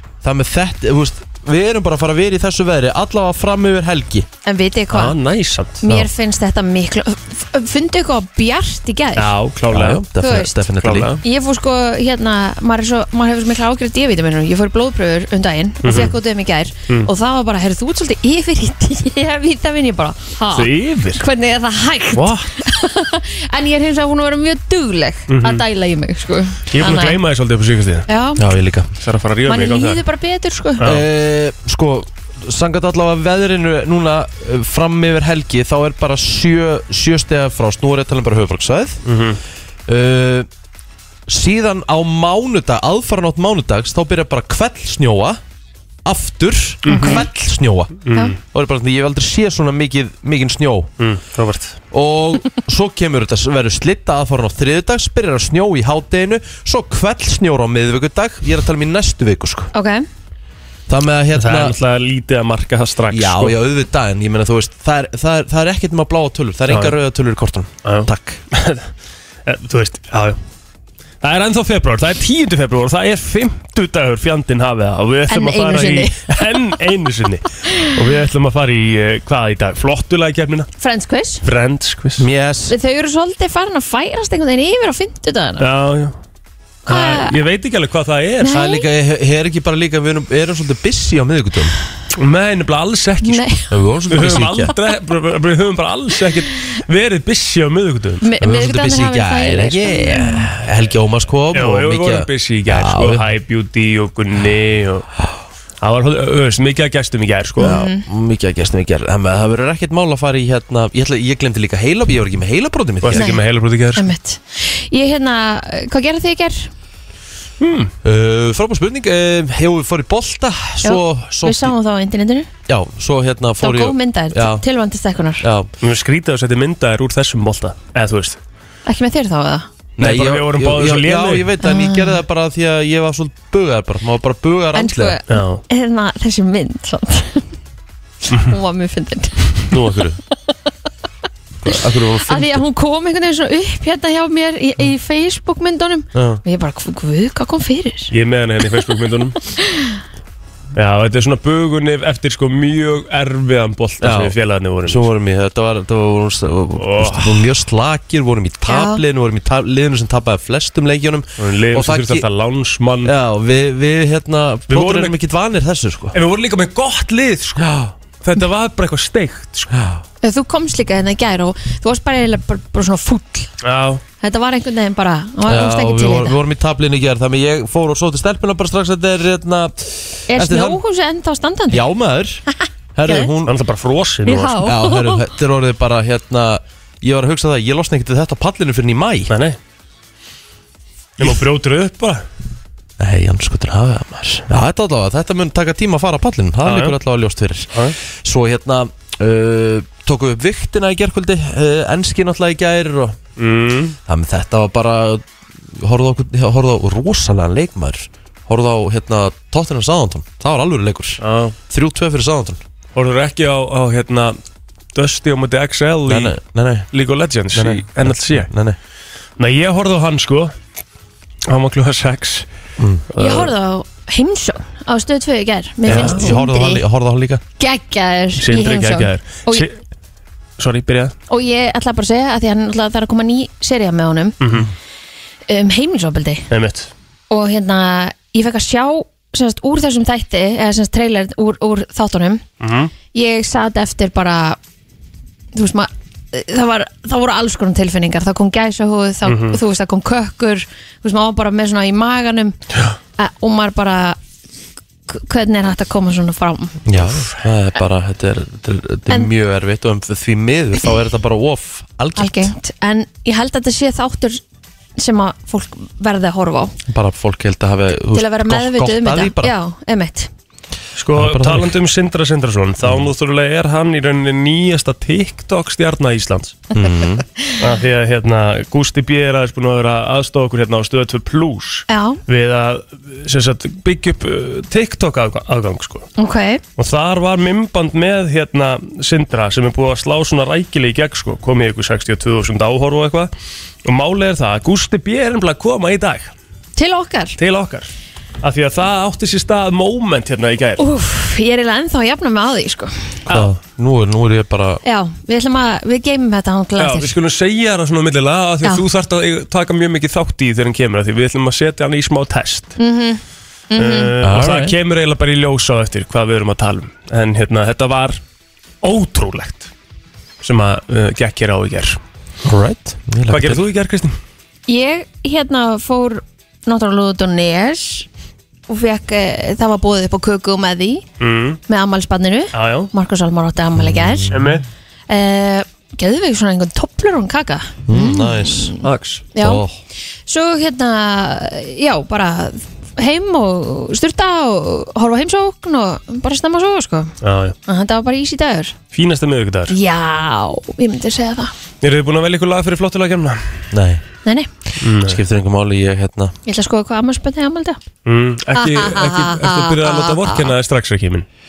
Það með þetta, þú veist Við erum bara að fara að vera í þessu veðri Allavega fram yfir helgi en vitið þið Ah, Já, hvað, næsamt mér finnst þetta miklu F- fundu eitthvað bjart í gær Já, Já, klálega defi- Þú veist. definitely. Klálega. Ég fór sko hérna, maður, er svo, maður hefur svo mikla ágjörð D-vitaminu, ég fór í blóðpröfur um daginn og Mhm. fekk út um í gær og það var bara, heyrðu þú ert svolítið yfir í D-vitamin, ég bara, ha, Þau yfir hvernig er það hægt? What? Mhm. En ég er hins vegar hún að vera mjög dugleg að dæla í mig, sko. Ég er búin að Þannig gleyma því svolítið upp á síkastíð Já, Já, ég líka Það er að fara að ríða manni mig í líður bara betur, sko. Eh, sko sangat allavega veðrinu núna eh, fram yfir helgi þá er bara sjö, sjö stega frást nú er ég að tala um bara höfuborgsæð mm síðan á mánudag, aðfaran átt mánudags þá byrja bara kveldsnjóa aftur mm kveldsnjóa Já. Mhm. og er bara, svona, ég hef aldrei séð svona mikið, mikið snjó Mm, Robert og svo kemur þetta verður slitta aðfaran á þriðudags byrjar að snjó í hádeginu svo kveldsnjóra á miðvikudag ég er að tala um í næstu viku sko. Ok, það með að hérna Það er náttúrulega lítið að marka það strax Já, sko. já, auðvitað, en ég meina þú veist Það er, það er, það er ekkert með bláa tölur, það er Já, enga já. rauða tölur í kortunum Já, já. Takk Eh, Þú veist, já, já Það er ennþá februar, það er 10. februar Það er 50 dagur fjandinn hafið það Og við Enn ætlum að fara einu sinni. í Enn einu sinni Og við ætlum að fara í, eh, hvað í dag, flottulega kefnina Friends quiz. Friends quiz Yes, Þau eru svolítið farin að færast einhvern veginn yfir á fimmtudagana. Já, já Hvað- Ég veit ekki alveg hvað það er það er líka, það er ekki bara líka Við erum, erum svolítið busy á miðvikutum Nei, nefnilega alls ekki sko. Nei, Við vorum Við svolítið höfum busy ekki aldrei, við höfum bara alls ekkert verið busy á miðugdöðum Við mi- vorum svolítið miðvikudagarnir busy í hafa verið gær, ekki? þægilegir, sko. Yeah. Helgi Ómas kom Já, og við mikið- vorum busy í gær, Já, sko, við- High Beauty og Gunni og Það var, þú veist, mikið að gestum í gær, sko Já, Mm. mikið að gestum í gær Þannig að það verður ekkert mál að fara í hérna Ég, ætla, ég glemdi líka heila, ég var ekki með heilabrótið mitt Þú varst uh, ekki með heilabrót í gær, sko Einmitt. Ég hérna, hvað gerði þið í gerð? Frábár Eh, spurning, uh, hefur við fór í bolta Svo, svo, Við sáum það á internetinu já, svo hérna Það fór var ég góð myndaðir, Já, tilvandist ekkunar já Mér skrítið að setja myndaðir úr þessum bolta Eða, þú veist Ekki með þér þá eða? Nei, bara við vorum ég- báðir já, svo lélegir. Já, ég veit, en ég gerði það bara því að ég var svolítið bugaðar bara Má bara bugaðar En sko, andlega Já, hérna, þessi mynd samt. Hún var mjög fyndin Nú, akkur Akkur var Af fyrir því að hún kom einhvern veginn svona upp hérna hjá mér í, í Facebook myndunum Já. Og ég bara, "Guð, guð, hvað kom fyrir? ég er með henni hérna í Facebook myndunum Já, þetta er svona bugunni eftir sko mjög erfiðan bolta Já. sem við félagarnir vorum Svo vorum við, þetta var, þetta var, vorum, oh. vorum mjög slakir, vorum í tabliðinu, vorum í tab, liðinu sem tapaði flestum leikjunum Og liðum sem þurfti alltaf lánsmann Já, við, við hérna, vorum plótur erum ekki- ekkert vanir þessu, sko En við vorum líka með gott lið, sko Já, þetta var bara eitthvað steikt sko. Þú komst líka hérna í gær og þú varst bara, eiginlega bara, bara svona fúll Já, Þetta var einhvern veginn bara, það var Já, komst ekki við, til vorum, við þetta vorum í tablinu í gerð Þannig ég fór og svo til stelpuna bara strax Þetta er hérna Er eftir þann- snjóhúsi ennþá standandi? Já maður Herru, Geðveikt. hún hann er bara frosin og- Já. Já, herru, þetta er orðið bara hérna Ég var að hugsa það, ég losna ekkert við þetta á pallinu fyrir í mæ Nei, nei Ég má brjótur upp bara Nei, Jans, hvað er að hafa það maður Já, þetta allavega, þetta mun taka tíma að fara á pallinu Það Já, já. líkur allavega ljóst fyrir Svo hérna uh, Tókum við upp viktina í gerkvöldi uh, Enski náttúrulega í gær og mm. Þannig þetta var bara Horfðu á, okkur- horfðu á rosalega leikmaður Horfðu á hérna Tottenham Sáðantón Það var alvöru leikur Já 3-2 fyrir Sáðantón Orður ekki á, á hérna Dusty á múti XL í Nei, nei, nei, nei, League of Legends nei, nei. í NLC Nei, nei Nei, ég horfði á hann sko Hann var klúða 6 Ég horfði á heimsjón á stöð 2 í gær Mér Já, finnst Ég horfði á hann, Sindri ég horfði á hann líka geggjaður í Sindri heimsjón geggjaður Og Si- Sorry, byrjað Og ég ætla bara að segja að því hann ætla, það er að koma ný serið með honum Mhm. um heimilisofbeldi Nei, mitt og hérna ég fekk að sjá semst, úr þessum þætti eða semst trailer úr, úr þáttunum Mhm. ég sat eftir bara þú veist maður það, var, það voru alls konar tilfinningar það kom gæsahúð, það, Mhm. þú veist það kom kökkur þú veist maður var bara með svona í maganum ja. og maður bara k- hvernig er hægt að koma svona fram Já, það er bara, þetta er, þetta er, þetta er En- mjög erfitt og um því miður þá er þetta bara of algengt algengt, en ég held að þetta sé þáttur sem að fólk verði að horfa á bara fólk held að hafa þú til að veist, vera gott- meðvitið um gott af því þetta bara. já, emitt Sko, Það er bara talandi um Sindra Sindrason þá Mm. náttúrulega er hann í rauninni nýjasta TikTok stjarna Íslands Mhm. af því að hérna Gusti B. er aðeins búin að vera aðstofa okkur hérna á stöðu 2 Plus já, við að sem sagt, byggja upp uh, TikTok aðgang, aðgang sko. ok, og þar var mymband með hérna Sindra sem er búið að slá svona rækileg í gegn sko, komið í ykkur 62.000 áhorf og eitthvað og málið er það að Gusti B. er nefnilega að koma í dag til okkar til okkar af því að það átti sér stað moment hérna í gær Úff, ég er eiginlega ennþá að jafna mig á því sko. Hvað? Nú, er- nú er ég bara já, við ætlum að, við geymum þetta hann Já, við skulum segja það svona millilega að því Já. að þú þarft að eiga- taka mjög mikið þátt í þegar hann kemur af því við ætlum að setja hann í smá test uh, og það Alright. kemur eiginlega bara í ljósa eftir hvað við erum að tala um en hérna, þetta var ótrúlegt sem að uh, gekk hér á í ger Alright Hvað gerir þú í ger, Kristín? Ég hérna fór náttúrulega út á Nes og fekk, eh, það var búið upp á köku og með því, Mm. með ammælspanninu Já, já, Markus Almar átti ammæli gær emmi uh, Gjöðu við svona einhvern toplur og kaka Mm, nice Aks Já, Ó, svo hérna já, bara heim og styrta og horfa á heimsókn og bara snemma svo sko Já, já Að Þetta var bara ísi dagur Fínasta miðvikudagur Já, ég myndi segja það Eru þið búin að velja ykkur lag fyrir flottulega kemna? Nei, Nei, nei, skiptir einhver máli ég hérna ég ætla að skoða hvað ammælspannin ammældi á. Mm, ekki, ekki, ekki að byrja að láta vorkenna þér strax ekki minn